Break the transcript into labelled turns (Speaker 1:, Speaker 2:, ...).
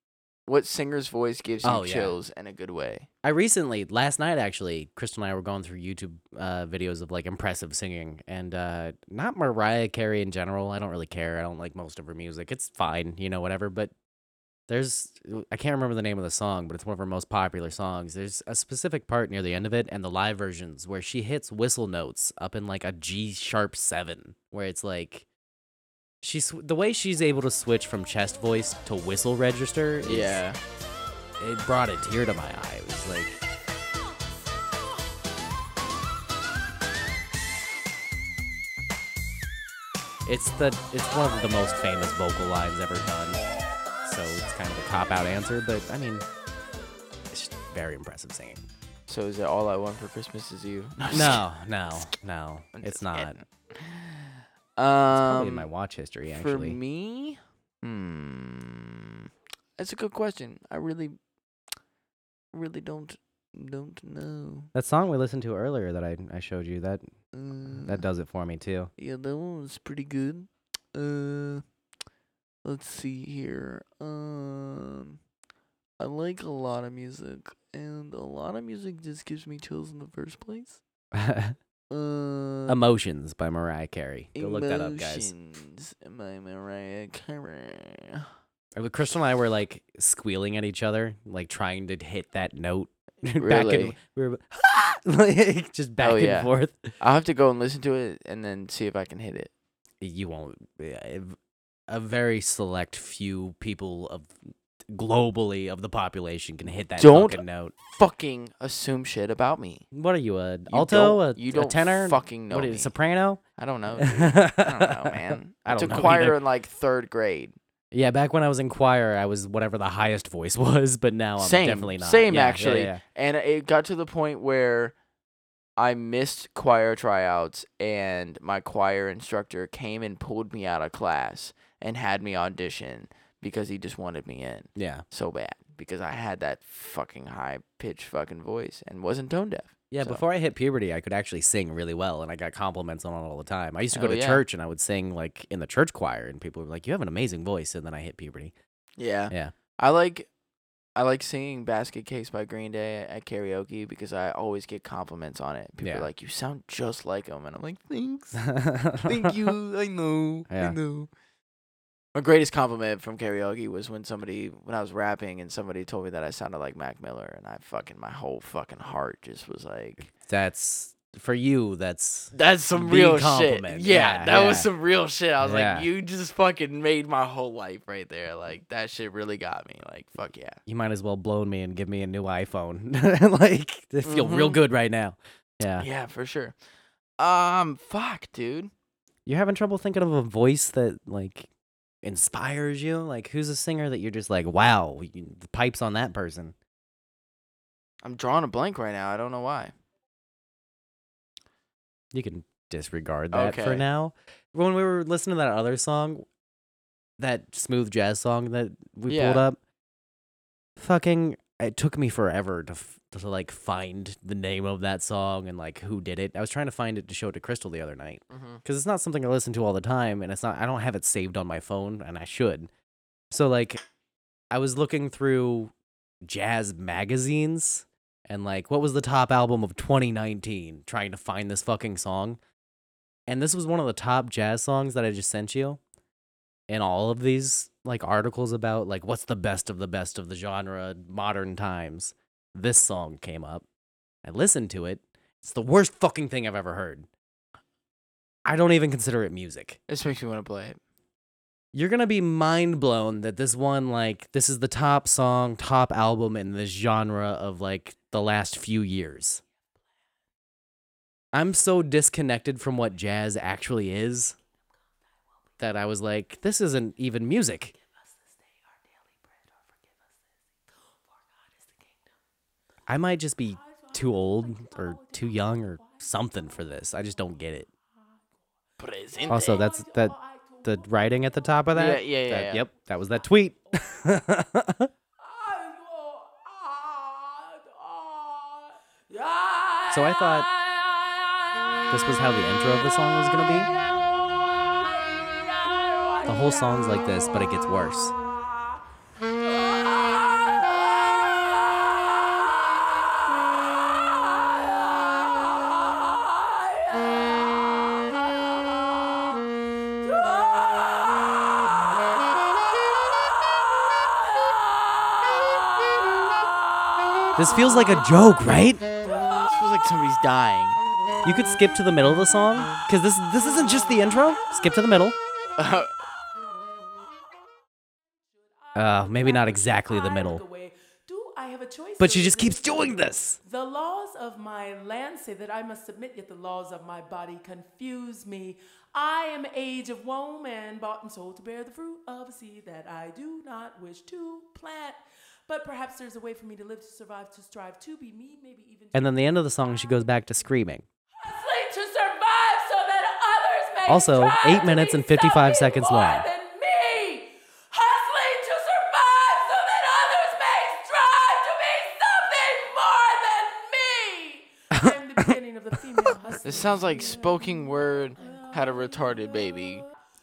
Speaker 1: what singer's voice gives you
Speaker 2: Oh, yeah.
Speaker 1: chills in a good way?
Speaker 2: I recently, last night actually, Crystal and I were going through YouTube uh, videos of like impressive singing and uh, not Mariah Carey in general. I don't really care. I don't like most of her music. It's fine, you know, whatever. But there's, I can't remember the name of the song, but it's one of her most popular songs. There's a specific part near the end of it and the live versions where she hits whistle notes up in like a G sharp seven, where it's like, She sw- the way she's able to switch from chest voice to whistle register. Is,
Speaker 1: Yeah.
Speaker 2: it brought a tear to my eye. It was like. It's the it's one of the most famous vocal lines ever done, so it's kind of a cop out answer, but I mean, it's just very impressive singing.
Speaker 1: So is it all I want for Christmas is you? Um, No.
Speaker 2: No, no, no, it's not. Probably in
Speaker 1: Um,
Speaker 2: my watch history,
Speaker 1: for
Speaker 2: actually.
Speaker 1: me, hmm, that's a good question. I really, really don't don't know.
Speaker 2: That song we listened to earlier that I, I showed you that
Speaker 1: Uh,
Speaker 2: that does it for me too.
Speaker 1: Yeah, that one was pretty good. Uh, let's see here. Um, I like a lot of music, and a lot of music just gives me chills in the first place. Uh,
Speaker 2: Emotions by Mariah Carey. Go look that up, guys.
Speaker 1: Emotions by Mariah Carey.
Speaker 2: Uh, but Crystal and I were like squealing at each other, like trying to hit that note. back and
Speaker 1: Really?
Speaker 2: we were like just back
Speaker 1: Oh,
Speaker 2: and
Speaker 1: yeah.
Speaker 2: forth.
Speaker 1: I'll have to go and listen to it and then see if I can hit it.
Speaker 2: You won't. yeah, A very select few people of globally of the population can hit that
Speaker 1: Don't-
Speaker 2: fucking note.
Speaker 1: Fucking assume shit about me.
Speaker 2: What are you, a
Speaker 1: You
Speaker 2: alto, a,
Speaker 1: don't- you
Speaker 2: a
Speaker 1: don't
Speaker 2: tenor?
Speaker 1: fucking know
Speaker 2: what are you,
Speaker 1: me.
Speaker 2: soprano?
Speaker 1: I don't know. dude.
Speaker 2: I
Speaker 1: I don't know, man.
Speaker 2: I don't
Speaker 1: took
Speaker 2: know
Speaker 1: choir
Speaker 2: either.
Speaker 1: in like third grade.
Speaker 2: Yeah, back when I was in choir, I was whatever the highest voice was, but now Oh, I'm
Speaker 1: same,
Speaker 2: definitely not.
Speaker 1: same
Speaker 2: Yeah, yeah,
Speaker 1: actually.
Speaker 2: yeah.
Speaker 1: And it got to the point where I missed choir tryouts, and my choir instructor came and pulled me out of class and had me audition because he just wanted me in
Speaker 2: Yeah.
Speaker 1: so bad because I had that fucking high pitched fucking voice and wasn't tone deaf.
Speaker 2: Yeah,
Speaker 1: So-
Speaker 2: before I hit puberty, I could actually sing really well, and I got compliments on it all the time. I used to go
Speaker 1: Oh,
Speaker 2: to
Speaker 1: yeah.
Speaker 2: church, and I would sing like in the church choir, and people were like, "You have an amazing voice." And then I hit puberty.
Speaker 1: Yeah.
Speaker 2: Yeah.
Speaker 1: I like I like singing Basket Case by Green Day at, at karaoke because I always get compliments on it. People
Speaker 2: Yeah.
Speaker 1: are like, "You sound just like him," and I'm like, "Thanks, thank you. I know,
Speaker 2: Yeah.
Speaker 1: I know." My greatest compliment from karaoke was when somebody, when I was rapping, and somebody told me that I sounded like Mac Miller, and I fucking my whole fucking heart just was like,
Speaker 2: That's for you. That's
Speaker 1: "That's some
Speaker 2: The
Speaker 1: real
Speaker 2: compliment.
Speaker 1: shit." Yeah,
Speaker 2: Yeah,
Speaker 1: that
Speaker 2: yeah.
Speaker 1: was some real shit. I was
Speaker 2: Yeah.
Speaker 1: like, "You just fucking made my whole life right there." Like that shit really got me. Like fuck yeah.
Speaker 2: you might as well blow me and give me a new iPhone. like I feel real
Speaker 1: Mhm.
Speaker 2: good right now. Yeah.
Speaker 1: Yeah, for sure. Um, fuck, dude.
Speaker 2: You're having trouble thinking of a voice that like inspires you. Like who's a singer that you're just like, wow, you- the pipes on that person.
Speaker 1: I'm drawing a blank right now. I don't know why.
Speaker 2: You can disregard that for
Speaker 1: Okay.
Speaker 2: now. When we were listening to that other song, that smooth jazz song that we pulled
Speaker 1: Yeah.
Speaker 2: up, fucking, it took me forever to, f- to like find the name of that song and like who did it. I was trying to find it to show it to Crystal the other night because it's not something I listen to all the time, and it's not I don't have it saved on my phone, and I should. So like, I was looking through jazz magazines and like what was the top album of 2019, trying to find this fucking song, and this was one of the top jazz songs that I just sent you, and all of these like articles about like what's the best of the best of the genre modern times. This song came up. I listened to it. It's the worst fucking thing I've ever heard. I don't even consider it music.
Speaker 1: This makes me want to play it.
Speaker 2: You're gonna be mind blown that this one, like, this is the top song, top album in this genre of like the last few years. I'm so disconnected from what jazz actually is that I was like, this isn't even music. I might just be too old or too young or something for this. I just don't get it.
Speaker 1: Presente.
Speaker 2: Also, that's that the writing at the top of that.
Speaker 1: Yeah, yeah, yeah,
Speaker 2: That-
Speaker 1: yeah.
Speaker 2: Yep, that was that tweet. so I thought this was how the intro of the song was gonna be. The whole song's like this, but it gets worse. This feels like a joke, right?
Speaker 1: This feels like somebody's dying.
Speaker 2: You could skip to the middle of the song because this this isn't just the intro. Skip to the middle. Uh, maybe not exactly the
Speaker 3: I look
Speaker 2: middle.
Speaker 3: away. Do I have a choice?
Speaker 2: But
Speaker 3: to
Speaker 2: she just keeps
Speaker 3: resist
Speaker 2: doing this.
Speaker 3: The laws of my land say that I must submit, yet the laws of my body confuse me. I am age of womb and bought and sold to bear the fruit of a seed that I do not wish to plant. But perhaps there's a way for me to live, to survive, to strive, to be me, maybe even to
Speaker 2: And then the end of the song, she goes back to screaming.
Speaker 3: sleep, to survive, so that others may
Speaker 2: Also,
Speaker 3: strive
Speaker 2: eight
Speaker 3: to
Speaker 2: minutes
Speaker 3: be
Speaker 2: and 55
Speaker 3: something
Speaker 2: seconds
Speaker 3: more
Speaker 2: long.
Speaker 3: Than me. Hustling to survive, so that others may strive to be something more than me. I am the beginning of the female hustling.
Speaker 1: This sounds like spoken word had a retarded baby.